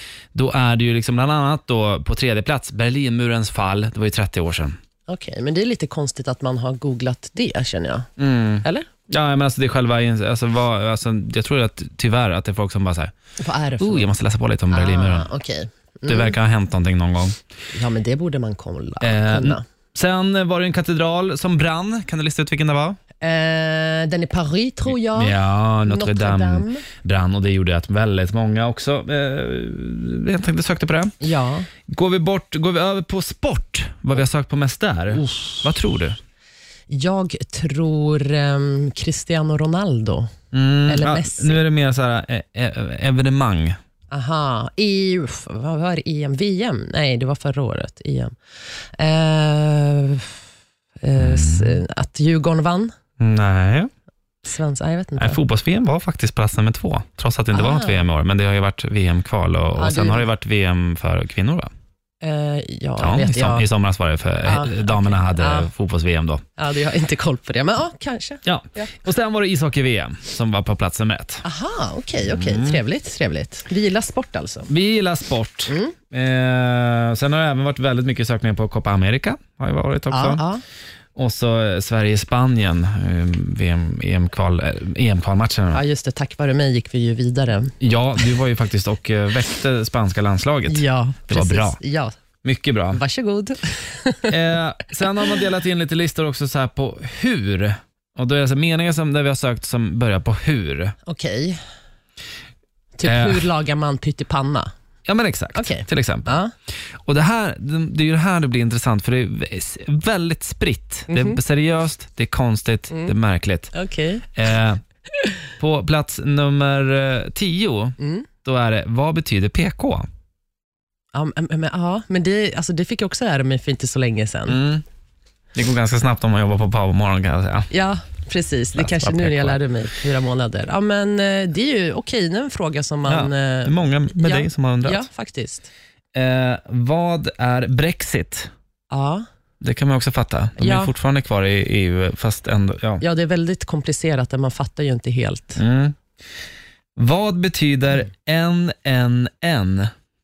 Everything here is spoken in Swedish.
Då är det ju liksom bland annat då på tredje plats Berlinmurens fall, det var ju 30 år sedan. Okej, men det är lite konstigt att man har googlat det, känner jag. Mm. Eller? Ja, men alltså det är själva, alltså, vad, alltså, jag tror att tyvärr att det är folk som bara säger, Vad är det för oh, jag måste läsa på lite om Berlinmuren. Ah, Okej. Det verkar ha hänt någonting någon gång. Ja, men det borde man kolla. Eh, kunna. Sen var det en katedral som brann, kan du lista ut vilken det var? Eh, den i Paris, tror jag. Ja, Notre Notre Dame, Dame. brann och det gjorde att väldigt många också eh, helt enkelt sökte på det. Ja. Går vi, bort, går vi över på sport, vad vi har sökt på mest där? Vad tror du? Jag tror ehm, Cristiano Ronaldo. Mm, Eller ja, Messi. nu är det mer så här, eh, eh, evenemang. Aha, EU, f- vad var det? EM? VM? Nej, det var förra året. EM. Eh, f- eh, s- att Djurgården vann? Nej, Svensk, nej, jag vet inte. Nej fotbolls-VM var faktiskt plats nummer två, trots att det inte var Ah. något VM i år. Men det har ju varit VM-kval och, och Ja, sen du- har det varit VM för kvinnor va? Eh, ja, Ja, i, vet som, jag. I somras var det för Ja, eh, damerna hade Ja. fotbolls-VM då. Ja, det, jag har inte koll på det, men ja, kanske. Ja. Ja. Och sen var det ishockey-VM som var på plats nummer ett. Aha, okej, okej. Mm. Trevligt, trevligt. Du gillar sport alltså? Vi gillar sport. Mm. Eh, sen har det även varit väldigt mycket sökningar på Copa America. Har ju varit också. Ja, ja. Och så eh, Sverige-Spanien, eh, VM, EM-kval, eh, EM-kvalmatchen. ja, just det. Tack vare mig gick vi ju vidare. Ja, du var ju faktiskt och eh, väckte spanska landslaget. Ja, Det var precis. bra. Ja, Mycket bra. varsågod. Eh, sen har man delat in lite listor också så här på hur. Och då är det alltså meningar som, där vi har sökt som börjar på hur. Okej. Typ, Eh. hur lagar man pyttipanna? Ja men exakt, Okej. till exempel. Ja. Och det, här, det är ju det här det blir intressant för det är väldigt spritt. Mhm. Det är seriöst, det är konstigt, Mm. det är märkligt. Okej. Eh, på plats nummer eh, 10, Mm. då är det vad betyder PK? Ja, men- men, ja, men det, alltså, det fick jag också lära mig för inte så länge sedan. Mm. Det går ganska snabbt om man jobbar på Powermorgon kan jag säga. Ja, precis. Det Läs kanske vad nu när jag PK är. lärde mig, fyra månader. Ja, men eh, det är ju okej, det är en fråga som man... ja. Det är Ja, många med ja. dig som har undrat. ja faktiskt. Eh, vad är Brexit? Ja. Det kan man också fatta. De är Ja. fortfarande kvar i EU, fast ändå... Ja. ja, det är väldigt komplicerat, men man fattar ju inte helt. Mm. Vad betyder NNN?